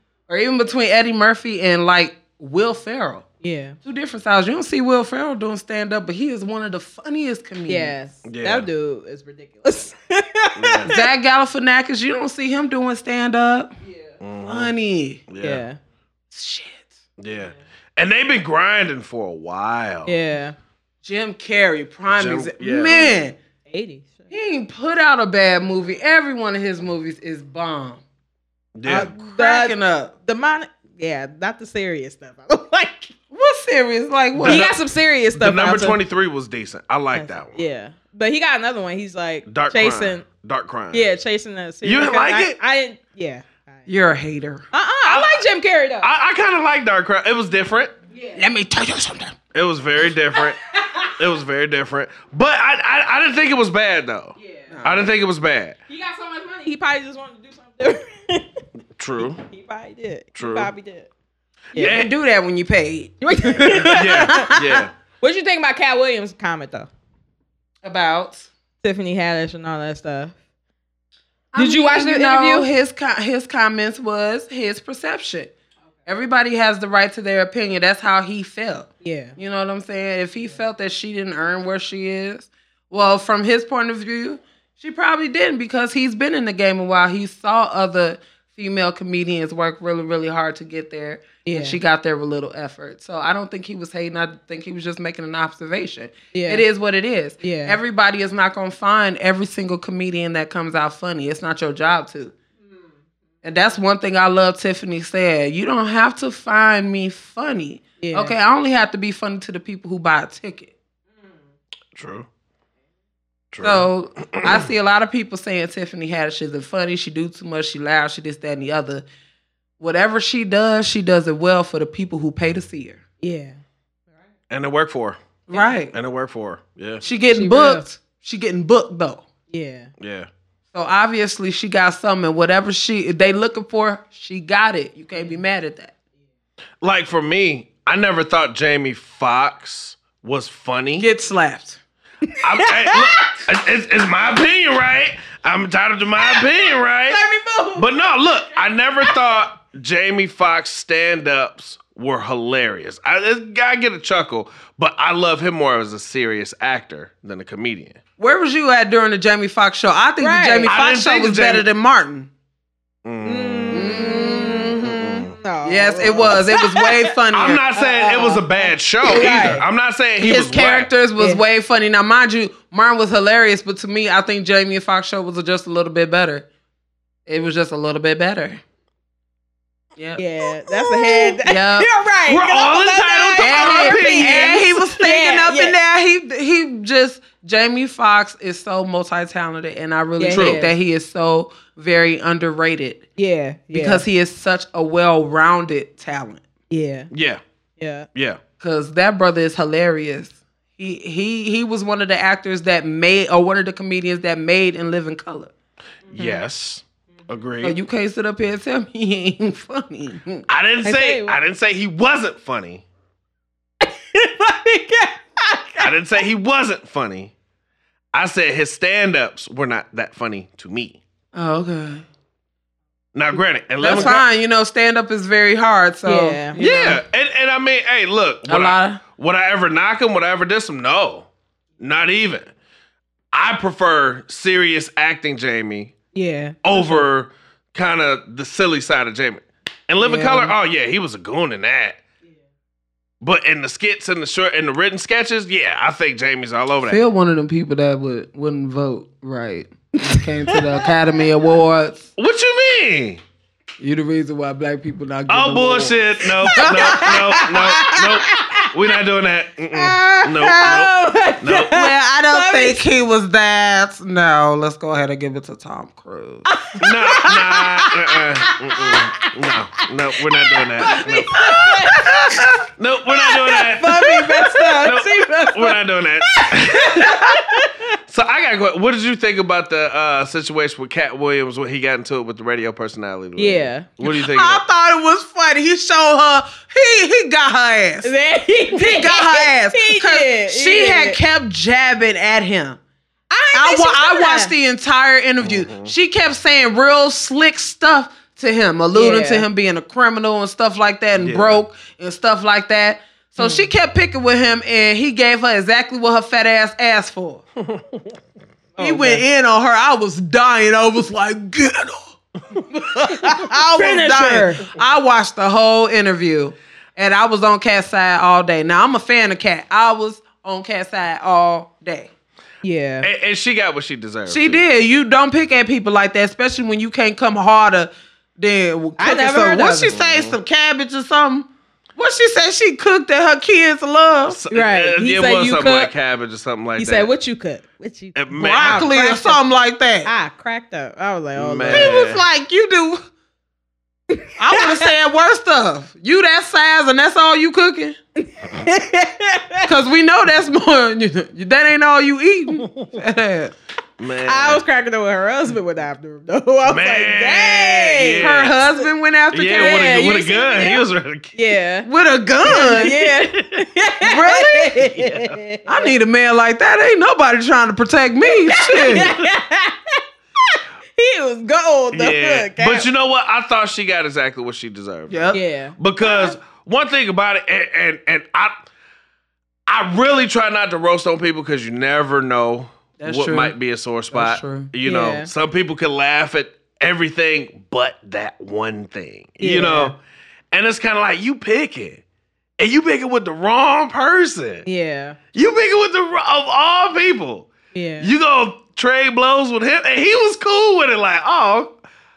Or even between Eddie Murphy and like Will Ferrell. Yeah. Two different styles. You don't see Will Ferrell doing stand up, but he is one of the funniest comedians. Yes. Yeah. That dude is ridiculous. Zach Galifianakis, you don't see him doing stand up. Mm-hmm. Funny. Yeah. yeah. Shit. Yeah. And they've been grinding for a while. Yeah. Jim Carrey, prime Jim- exa- yeah. Man, 80. he ain't put out a bad movie. Every one of his movies is bomb. Yeah. Cracking up. The mon- yeah, not the serious stuff. I don't like. What's serious? Like what? He got some serious the stuff. number out there. 23 was decent. I like that one. Yeah. But he got another one. He's like Dark chasing. crime. Dark crime. Yeah, chasing that. serial You didn't killer. like I- it? I didn't. Yeah. Uh uh You're a hater. I like Jim Carrey though. I, I kind of like Dark Crime. It was different. Let me tell you something. It was very different. it was very different. But I, I I didn't think it was bad though. yeah. I didn't think it was bad. He got so much money. He probably just wanted to do something different. True. he probably did. True. He probably did. You can do that when you paid. yeah. Yeah. what you think about Cat Williams' comment though? About. Tiffany Haddish and all that stuff. Did you watch the you know, interview? His co- his comments was his perception. Everybody has the right to their opinion. That's how he felt. Yeah. You know what I'm saying? If he felt that she didn't earn where she is, well, from his point of view, she probably didn't because he's been in the game a while. He saw other female comedians work really, really hard to get there. Yeah. And she got there with little effort. So I don't think he was hating. I think he was just making an observation. Yeah. It is what it is. Yeah. Everybody is not going to find every single comedian that comes out funny. It's not your job to. Mm-hmm. And that's one thing I love Tiffany said. You don't have to find me funny. Yeah. Okay, I only have to be funny to the people who buy a ticket. True. True. So I see a lot of people saying Tiffany Haddish isn't funny. She do too much. She loud. She this, that, and the other. Whatever she does, she does it well for the people who pay to see her. Yeah. and it worked for her. Right. And it worked for her. Yeah. She getting She booked. real. She getting booked though. Yeah. Yeah. So obviously she got something. and Whatever she if they looking for, she got it. You can't be mad at that. Like for me, I never thought Jamie Foxx was funny. Get slapped. I'm, hey, look, it's, it's my opinion, right? I'm entitled to my opinion, right? But no, look, I never thought Jamie Foxx stand ups were hilarious. I, it- I get a chuckle, but I love him more as a serious actor than a comedian. Where was you at during the Jamie Foxx show? I think Right. the Jamie I Foxx didn't show think was the Jamie- better than Martin. Mm. Mm. No. Mm-hmm. Yes, it was. It was way Mm-hmm. funnier. I'm not saying it was a bad show either. I'm not saying he Uh, His was whack. characters was Yeah. way funny. Now, mind you, Martin was hilarious, but to me, I think Jamie Foxx show was just a little bit better. It was just a little bit better. Yep. Yeah, that's a head. Yep. You're right. We're all That's entitled to a- our And, he- opinions. and he was thinking Yeah, up in there. He he just Jamie Foxx is so multi talented, and I really Yeah, True. think that he is so very underrated Yeah, yeah. because he is such a well rounded talent. yeah, Yeah, yeah, yeah. Cause that brother is hilarious. He he he was one of the actors that made or one of the comedians that made and live in color. Yes. Agreed. So Mm-hmm. Oh, you can't sit up here and tell me he ain't funny. I didn't say I say- I didn't say he wasn't funny. I didn't say he wasn't funny. I said his stand-ups were not that funny to me. Oh, okay. Now, granted, and That's fine. You know, stand up is very hard. So Yeah. you know, yeah, and, and I mean, hey, look, a would lot. I, of- would I ever knock him? Would I ever diss him? No, not even. I prefer serious acting, Jamie, yeah. over kind of the silly side of Jamie. And Living Yeah. Color, oh yeah, he was a goon in that. But in the skits and the short and the written sketches, yeah, I think Jamie's all over that. Phil one of them people that would wouldn't vote right. When it came to the Academy Awards. what you mean? You the reason why black people not. getting Oh awards. bullshit! No, no, no, no, no. We're not doing that. Mm-mm. No, no, no, Well, I don't think he was that. No, let's go ahead and give it to Tom Cruise. no, nah, nah, uh-uh, mm-mm. no, no. We're not doing that. No, no we're not doing that. Bubby messed up. She messed We're not doing that. so I got. to go. What did you think about the uh, situation with Cat Williams when he got into it with the radio personality? lady? Yeah. What do you think? I About? thought it was funny. He showed her. He he got her ass. He Then he did. got her ass. He 'Cause did. She He had did. kept jabbing at him. I, I, didn't wa- think she I was watched lying. the entire interview. She kept saying real slick stuff to him, alluding to Yeah. him being a criminal and stuff like that, and Yeah. broke and stuff like that. So Hmm. she kept picking with him, and he gave her exactly what her fat ass asked for. Oh, he went in on her. I was dying. I was like, get her. I Finish her. was dying. I watched the whole interview, and I was on Cat's side all day. Now I'm a fan of Cat. I was on Cat's side all day. Yeah. And, and she got what she deserved. She too. did. You don't pick at people like that, especially when you can't come harder than cooking I never something. heard What of she it. say? Some cabbage or something? What she said? She cooked that her kids love So- Right. It, He it said was you something cook- like cabbage or something like He that. said, "What you cook? What you?" And man, I- broccoli or cracked up. something like that. I cracked up. I was like, "Oh Man. Lord. He was like, "You do." I would have said worse stuff. You that size and that's all you cooking? Cause we know that's more. That ain't all you eating. Man. I was cracking up when her husband went after him though. I was Man, like, "Dang." yeah. Her husband went after yeah, Kevin with Yeah, a, you with a seen gun. that? He was ready to Yeah. with a gun. Yeah. Really? I need a man like that. Ain't nobody trying to protect me. Shit. he was gold though. Yeah. Look, But you know what? I thought she got exactly what she deserved. Yep. Yeah. Uh-huh. Because one thing about it, and and, and I I really try not to roast on people because you never know That's what true. might be a sore spot. true. You Yeah. know, some people can laugh at everything but that one thing. Yeah. You know? And it's kind of like you picking. And you picking with the wrong person. Yeah. You picking with the wr- of all people. Yeah. You gonna trade blows with him, and he was cool with it. Like, oh,